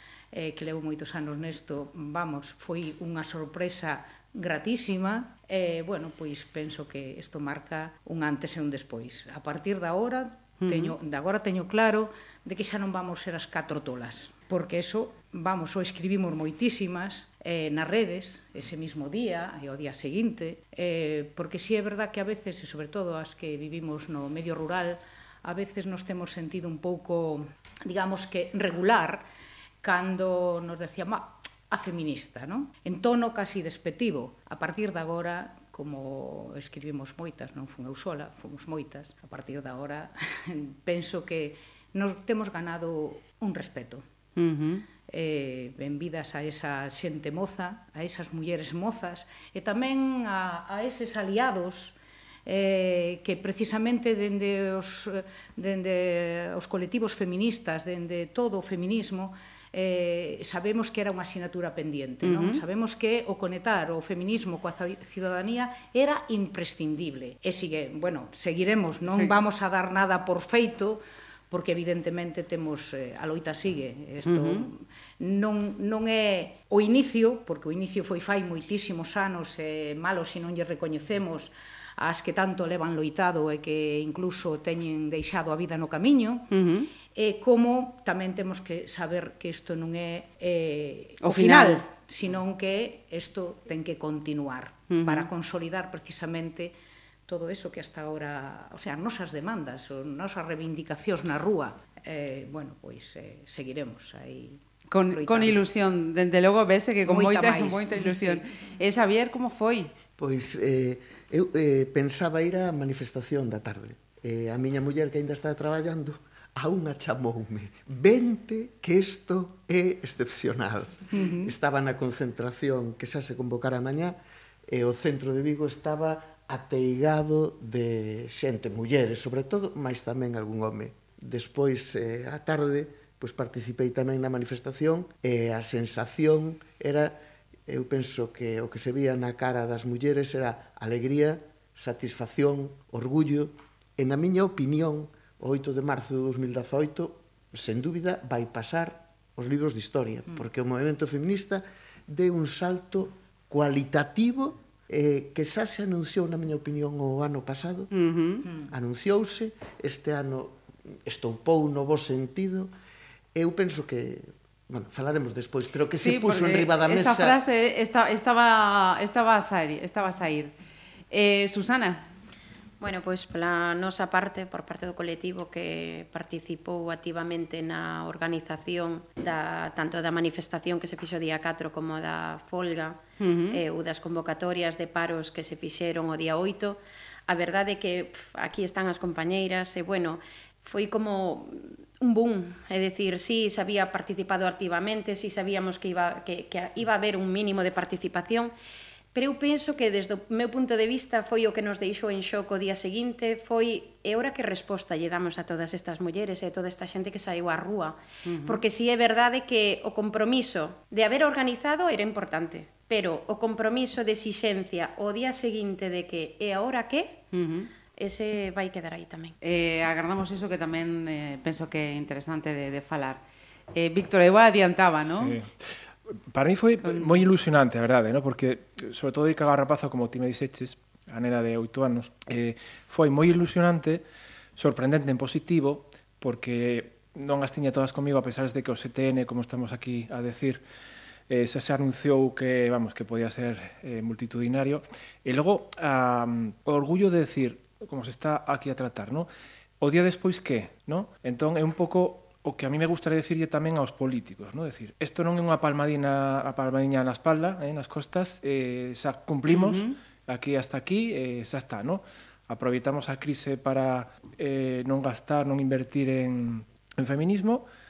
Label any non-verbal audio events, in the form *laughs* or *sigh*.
eh, que levo moitos anos nesto, vamos, foi unha sorpresa gratísima e, eh, bueno, pois penso que isto marca un antes e un despois. A partir da hora Teño, de agora teño claro de que xa non vamos ser as catro tolas, porque eso, vamos, o escribimos moitísimas eh, nas redes ese mismo día e o día seguinte, eh, porque si sí é verdad que a veces, e sobre todo as que vivimos no medio rural, a veces nos temos sentido un pouco, digamos que regular, cando nos decían, a feminista, non? En tono casi despectivo. A partir de agora como escribimos moitas, non fun eu sola, fomos moitas. A partir da hora *laughs* penso que nos temos ganado un respeto. Uh -huh. eh, benvidas a esa xente moza, a esas mulleres mozas e tamén a, a eses aliados eh, que precisamente dende os, eh, dende os colectivos feministas, dende todo o feminismo, eh, sabemos que era unha asignatura pendiente, uh -huh. Sabemos que o conectar o feminismo coa ciudadanía era imprescindible. E sigue, bueno, seguiremos, non sí. vamos a dar nada por feito, porque evidentemente temos eh, a loita sigue, isto uh -huh. non non é o inicio, porque o inicio foi fai moitísimos anos, eh, malo se non lle recoñecemos as que tanto levan loitado e que incluso teñen deixado a vida no camiño, uh -huh. e como tamén temos que saber que isto non é eh, o, o final, final, senón que isto ten que continuar uh -huh. para consolidar precisamente todo eso que hasta agora, o sea, nosas demandas, nosas reivindicacións na rúa, eh, bueno, pois eh, seguiremos aí con, loitando. con ilusión, dende logo vese que con moita, moita, máis. moita ilusión. Sí. E Xavier, como foi? Pois eh, Eu eh, pensaba ir á manifestación da tarde. Eh, a miña muller que aínda está traballando, a unha chamoume, vente que isto é excepcional. Uh -huh. Estaba na concentración que xa se convocara mañá, e o centro de Vigo estaba ateigado de xente, mulleres sobre todo, mas tamén algún home. Despois, eh, a tarde, pois participei tamén na manifestación e a sensación era, eu penso que o que se vía na cara das mulleres era alegría, satisfacción, orgullo e, na miña opinión, o 8 de marzo de 2018, sen dúbida, vai pasar os libros de historia, mm. porque o movimento feminista de un salto cualitativo eh, que xa se anunciou, na miña opinión, o ano pasado. Uh -huh. Mm. Anunciouse, este ano estoupou no bo sentido. Eu penso que bueno, falaremos despois, pero que sí, se puso enriba da mesa. Esta frase estaba estaba estaba a sair, estaba a sair. Eh, Susana, Bueno, pois pola nosa parte, por parte do colectivo que participou activamente na organización da, tanto da manifestación que se fixo día 4 como da folga uh -huh. eh, ou das convocatorias de paros que se fixeron o día 8, a verdade é que pff, aquí están as compañeiras e, bueno, foi como un boom, é dicir, si sí, se había participado activamente, si sí, sabíamos que iba, que, que iba a haber un mínimo de participación, Pero eu penso que desde o meu punto de vista foi o que nos deixou en xoco o día seguinte, foi e ora que resposta lle damos a todas estas mulleres e a toda esta xente que saiu á rúa. Uh -huh. Porque si é verdade que o compromiso de haber organizado era importante, pero o compromiso de exixencia o día seguinte de que e agora que, uh -huh ese vai quedar aí tamén. Eh, agardamos iso que tamén eh, penso que é interesante de, de falar. Eh, Víctor, eu adiantaba, non? Sí para mí foi con... moi ilusionante, a verdade, ¿eh? no? porque sobre todo de cagar rapazo como ti me dixeches, a nena de 8 anos, eh, foi moi ilusionante, sorprendente en positivo, porque non as tiña todas comigo a pesar de que o CTN, como estamos aquí a decir, eh, xa se anunciou que, vamos, que podía ser eh, multitudinario. E logo, um, o orgullo de decir, como se está aquí a tratar, no? o día despois que, no? Entón é un pouco o que a mí me gustaría decirlle tamén aos políticos, ¿no? Decir, isto non é unha palmadina a palmadinha na espalda, eh, nas costas, eh, xa cumplimos, uh -huh. aquí hasta aquí, eh, xa está, ¿no? Aproveitamos a crise para eh, non gastar, non invertir en, en feminismo,